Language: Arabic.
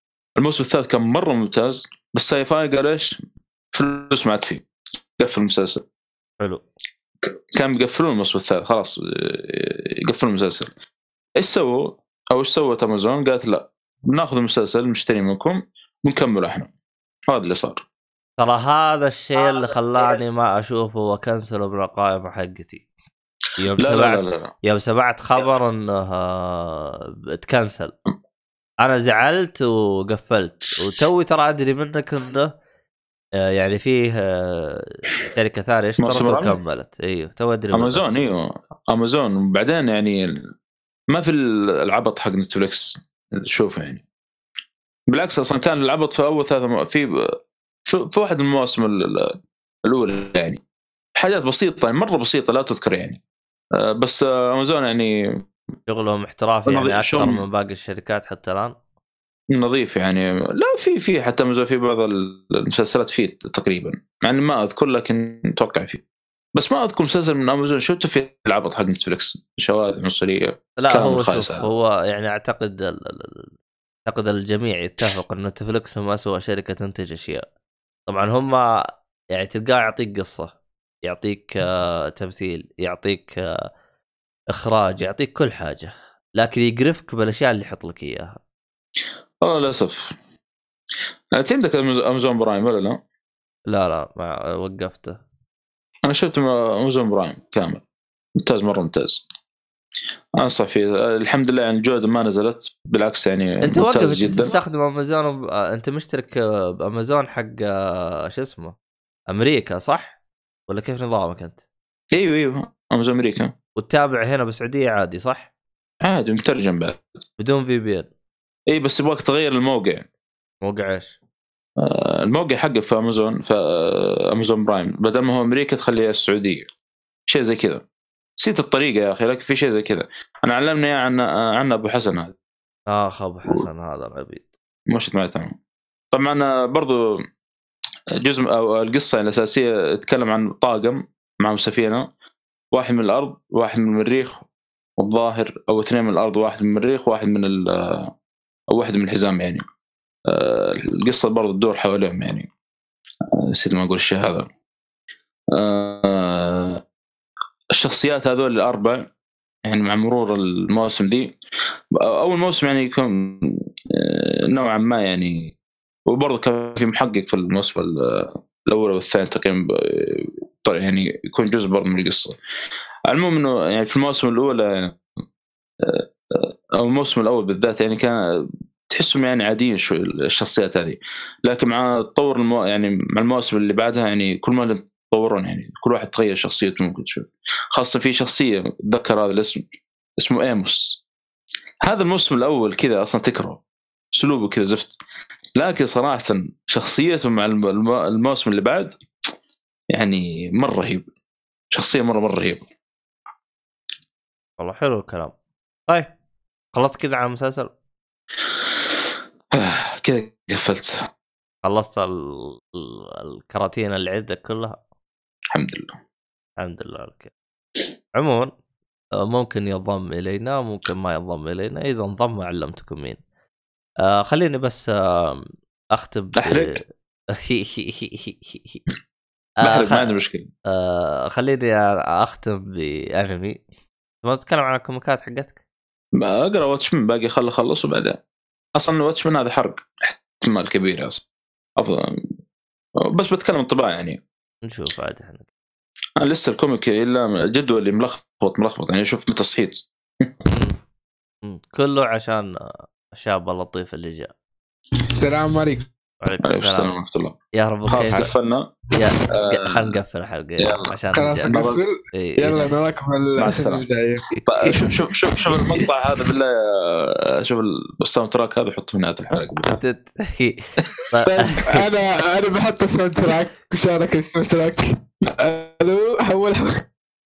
الموسم الثالث كان مرة ممتاز. بس ساي فاي قال إيش؟ فلوس ما عاد فيه قفل المسلسل. حلو. كان بيقفلون الموسم الثالث. خلاص يقفلون المسلسل. إيش سووا؟ أو إيش سوت أمازون؟ قالت لا بناخذ المسلسل نشتري منكم ونكمل إحنا. هذا اللي صار. ترى هذا الشيء اللي خلاني ما أشوفه وكنسله من القائمه حقتي. يوم لا سمعت لا, لا, لا. يوم سمعت خبر إنه آه، تكنسل أنا زعلت وقفلت. وتوي ترى أدري منك إنه آه، يعني فيه آه، شركة ثانية اشترت؟ وكملت. إيوه تو أدري منك. امازون إيوه. امازون وبعدين يعني ما في العبط حق نتفلكس شوفه يعني. بالعكس أصلا كان العبط في أول ثلاث مو... في في واحد من المواسم ال- ال- الأولى يعني. حاجات بسيطة يعني مرة بسيطة لا تذكر يعني. بس آه، امازون يعني شغلهم احترافي يعني. أكثر من باقي الشركات حتى الآن؟ نظيف يعني. لا في في حتى امازون في بعض المسلسلات فيه تقريبا. مع اني ما أذكر لكن أتوقع فيه. بس ما أذكر مسلسل من امازون شفته في العبط حق نتفلكس شواذ عنصريه لا هو شوف. هو يعني أعتقد أعتقد الجميع يتفق إن نتفلكس هم اسوء شركة تنتج أشياء. طبعا هم يعني تلقاه يعطيك قصة. يعطيك آه، تمثيل يعطيك آه، إخراج يعطيك كل حاجة لكن يقرفك بالأشياء اللي يحط لك إياها. والله للأسف. انت عندك أماز- أمازون برايم ولا لا؟ لا لا ما وقفته. أنا شفت أمازون برايم كامل. ممتاز مرة ممتاز. أنصح فيه. الحمد لله يعني الجوده ما نزلت. بالعكس يعني أنت وقف جدا. تستخدم أمازون آه، أنت مشترك آه، بأمازون حق آه، شو اسمه؟ أمريكا صح؟ ولا كيف نظامك أنت؟ إيوه إيوه. امازون أمريكا وتتابع هنا بالسعودية عادي صح؟ عادي مترجم بعد. بدون في بي إن. إي بس يبغاك تغير الموقع. موقع إيش؟ آه، الموقع حقك في أمازون في آه، أمازون برايم. بدل ما هو أمريكا تخليها السعودية. شيء زي كذا. نسيت الطريقة يا أخي لكن في شيء زي كذا. أنا علمني إياه عن آه، عن أبو حسن هذا. أخ أبو حسن هذا العبيد. مشت معي تمام. طبعا برضو جزء أو القصة الأساسية تتكلم عن طاقم معهم سفينة واحد من الأرض واحد من المريخ والظاهر أو اثنين من الأرض واحد من المريخ واحد من ال- أو واحد من الحزام يعني. آه، القصة برضو تدور حواليهم يعني. آه، نسيت ما أقول الشيء هذا. آه، الشخصيات هذول الأربع يعني مع مرور المواسم دي أول موسم يعني يكون آه، نوعا ما يعني وبرضه كان في محقق في الموسم ال- الأول والثاني تقريبا طيب يعني يكون جزء برضه من القصة. المهم إنه يعني في الموسم الاولى آه، آه، أو الموسم الأول بالذات يعني كان تحسهم يعني عاديين شوي الشخصيات هذه. لكن مع تطور المو... يعني مع المواسم اللي بعدها يعني كل ما يتطورون يعني كل واحد تغير شخصيته ممكن تشوف. خاصة في شخصية أتذكر هذا الاسم اسمه ايموس هذا الموسم الأول كذا أصلا تكره أسلوبه كذا زفت. لكن صراحة شخصيته مع الم- الم- الموسم اللي بعد يعني مرة رهيب. شخصية مرة مرة رهيبة. والله حلو الكلام. طيب خلصت كذا على المسلسل؟ كذا قفلت. خلصت ال... ال- الكراتين اللي عندك كلها؟ الحمد لله. الحمد لله لك عموما آه، ممكن ينضم إلينا ممكن ما ينضم إلينا. إذا انضم علمتكم مين. آه خليني بس آه أختم أحرق. آه بحرق ما عندي مشكلة. آه خليني أختم بأنمي. تبغى تتكلم عن الكوميكات حقتك؟ أقرأ واتشمان باقي خل أخلص وبعدين. أصلا واتشمان هذا حرق احتمال كبير أصلا. أفضل. بس بتكلم انطباع يعني. نشوف عاد إحنا. أنا لسه الكوميك إلا جدولي ملخبط ملخبط يعني شوف متى صحيت. كله عشان الشاب اللطيف اللي جاء. السلام عليكم. وعليكم عليكم السلام ورحمة الله. يا رب خلاص قفلنا يا آه، خلينا نقفل الحلقة يلا. عشان خلاص. نقفل. يلا. نراكم السنة. الجاية. طيب شوف شوف شوف شوف المقطع هذا بالله يا- شوف الساوند تراك هذا حطه في نهايه الحلقة. طيب أنا أنا بحط الساوند تراك. شارك الساوند تراك. ألو حول